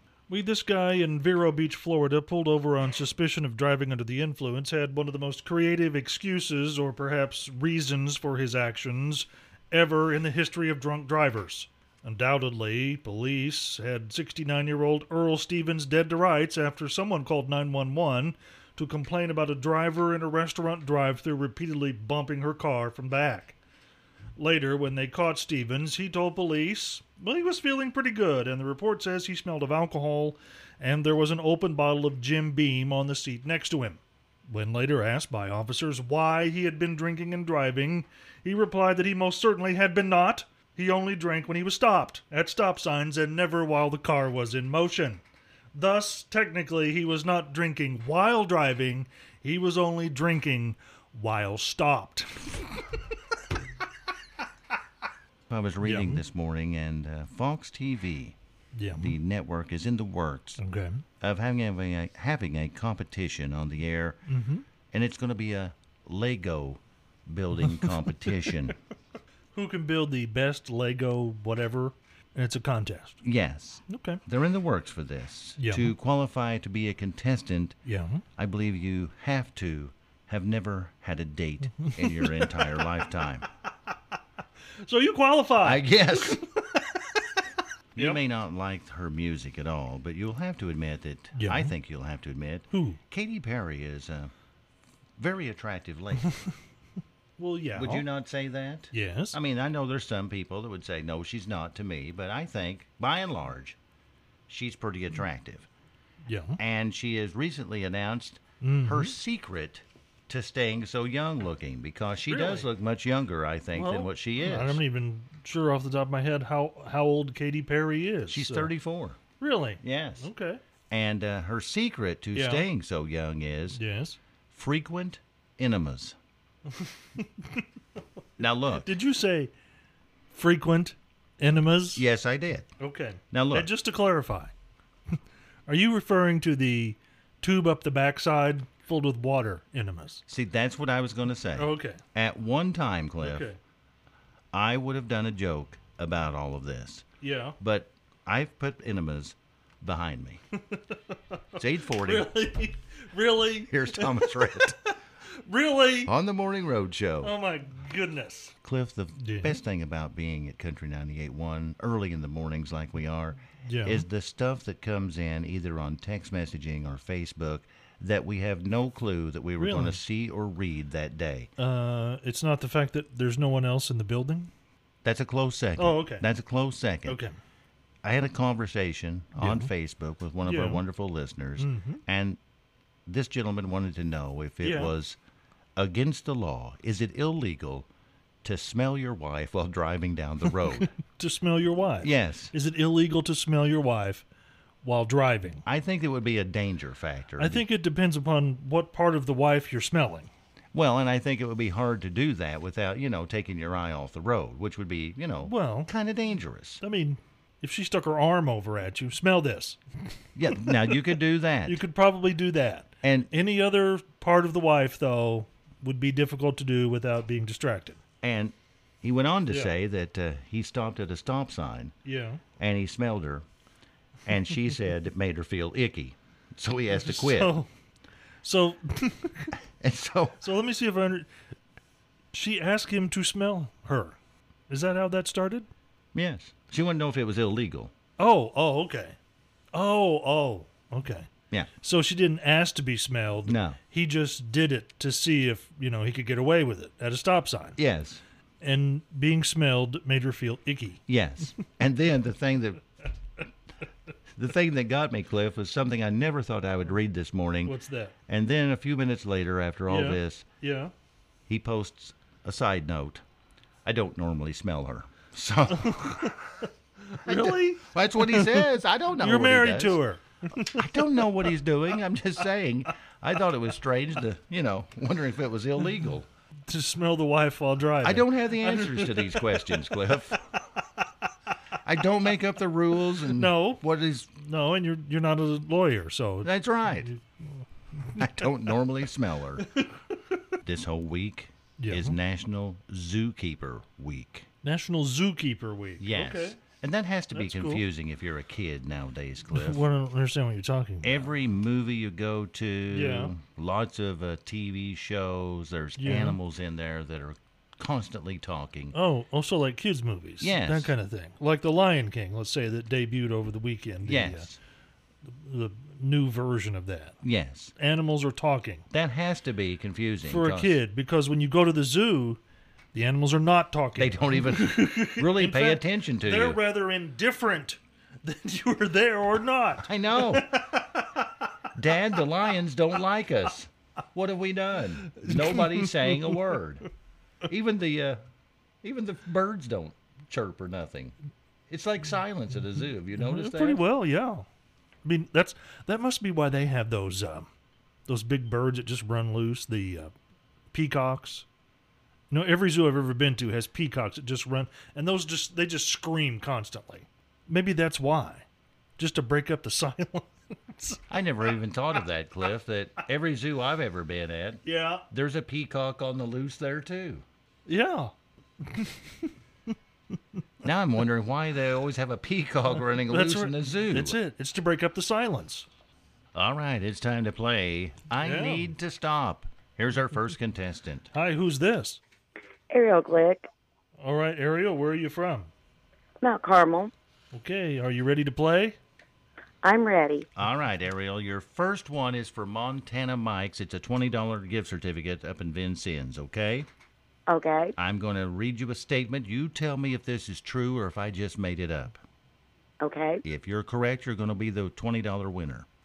We, this guy in Vero Beach, Florida, pulled over on suspicion of driving under the influence, had one of the most creative excuses or perhaps reasons for his actions ever in the history of drunk drivers. Undoubtedly, police had 69 year old Earl Stevens dead to rights after someone called 911 to complain about a driver in a restaurant drive through repeatedly bumping her car from back. Later, when they caught Stevens, he told police, well, he was feeling pretty good, and the report says he smelled of alcohol and there was an open bottle of Jim Beam on the seat next to him. When later asked by officers why he had been drinking and driving, he replied that he most certainly had been not. He only drank when he was stopped, at stop signs, and never while the car was in motion. Thus, technically, he was not drinking while driving, he was only drinking while stopped. I was reading this morning, and uh, Fox TV, Yeah. the network, is in the works Okay. of having a, having a competition on the air, Mm-hmm. and it's going to be a Lego building competition. who can build the best Lego whatever, and it's a contest. yes, Okay. they're in the works for this. Yeah. To qualify to be a contestant, Yeah. I believe you have to have never had a date Mm-hmm. in your entire lifetime. So you qualify. I guess. You Yep. may not like her music at all, but you'll have to admit that Yeah. I think you'll have to admit who? Katy Perry is a very attractive lady. Well, yeah. would you not say that? Yes. I mean, I know there's some people that would say, no, she's not to me, but I think, by and large, she's Mm. pretty attractive. yeah. And she has recently announced Mm-hmm. her secret to staying so young looking because she does Really? look much younger, I think, Well, than what she is. I'm not even sure off the top of my head how how old Katy Perry is. she's so- 34. Really? Yes. Okay. And uh, her secret to Yeah. staying so young is Yes. frequent enemas. now, look. Did you say frequent enemas? Yes, I did. Okay. Now look. And just to clarify, are you referring to the tube up the backside filled with water enemas? See, that's what I was going to say. Okay. At one time, Cliff, Okay. I would have done a joke about all of this, Yeah. but I've put enemas behind me. it's 8:40. Really? really? Here's Thomas Rhett Really? on the Morning Road Show. Oh my goodness. Cliff, the Yeah. best thing about being at Country 98.1 early in the mornings like we are Yeah. is the stuff that comes in either on text messaging or Facebook that we have no clue that we were going Really? to see or read that day. Uh, it's not the fact that there's no one else in the building. That's a close second. Oh, okay. That's a close second. Okay. I had a conversation on Facebook with one of our Yeah. Mm-hmm. wonderful listeners, and this gentleman wanted to know if it Yeah. was against the law. Is it illegal to smell your wife while driving down the road? To smell your wife. yes. Is it illegal to smell your wife while driving. I think it would be a danger factor. I think it depends upon what part of the wife you're smelling. Well, and I think it would be hard to do that without, you know, taking your eye off the road, which would be, you know, Well- kind of dangerous. I mean, if she stuck her arm over at you, smell this. Yeah. Now you could do that. You could probably do that. and Any other part of the wife, though, would be difficult to do without being distracted. and he went on to Yeah. say that uh, he stopped at a stop sign Yeah. and he smelled her, and she said it made her feel icky, so he has to quit. So, so, and so so let me see if I. Under- she asked him to smell her. Is that how that started? yes, she wanted to know if it was illegal. Oh, oh, okay. Oh, oh, okay. Yeah. So she didn't ask to be smelled. No. He just did it to see if, you know, he could get away with it at a stop sign. Yes. And being smelled made her feel icky. Yes. And then the thing that the thing that got me, Cliff, was something I never thought I would read this morning. What's that? And then a few minutes later, after all Yeah. this, Yeah. he posts a side note. I don't normally smell her. So Really? that's what he says. I don't know. You're what he married does. to her. I don't know what he's doing. I'm just saying. I thought it was strange to, you know, wondering if it was illegal. To smell the wife while driving. I don't have the answers to these questions, Cliff. I don't make up the rules and No. what is No, and you're you're not a lawyer, so That's right. I don't normally smell her. This whole week Yeah. is National Zookeeper Week. National Zookeeper Week. Yes. Okay. And that has to be That's cool. confusing if you're a kid nowadays, I Cliff. don't understand what you're talking about. Every movie you go to, Yeah. lots of uh, TV shows, there's Yeah. animals in there that are constantly talking. Oh, also like kids' movies. Yes. That kind of thing. Like The Lion King, let's say, that debuted over the weekend. the, uh, yes. the new version of that. Yes. Animals are talking That has to be confusing for a 'cause kid because when you go to the zoo, the animals are not talking. They don't even really pay fact, attention to They're you. rather indifferent that you were there or not. I know. Dad, the lions don't like us. What have we done? Nobody's saying a word. Even the uh, even the birds don't chirp or nothing. It's like silence at a zoo. Have you noticed that? Mm-hmm. Pretty well, yeah. I mean, that's that must be why they have those um, those big birds that just run loose. The uh, peacocks. No, every zoo I've ever been to has peacocks that just run, and those just they just scream constantly. Maybe that's why, just to break up the silence. I never even thought of that, Cliff. That every zoo I've ever been at, yeah, there's a peacock on the loose there too. yeah. Now I'm wondering why they always have a peacock running That's loose right. in a zoo. That's it. It's to break up the silence. All right, it's time to play. I Yeah. need to stop. Here's our first contestant. Hi, who's this? Ariel Glick, All right, Ariel, where are you from? Mount Carmel. Okay, are you ready to play? I'm ready. All right, Ariel, your first one is for Montana Mike's. It's a $20 gift certificate up in Vincennes, okay? Okay. I'm going to read you a statement. You tell me if this is true or if I just made it up. Okay. If you're correct, you're going to be the $20 winner.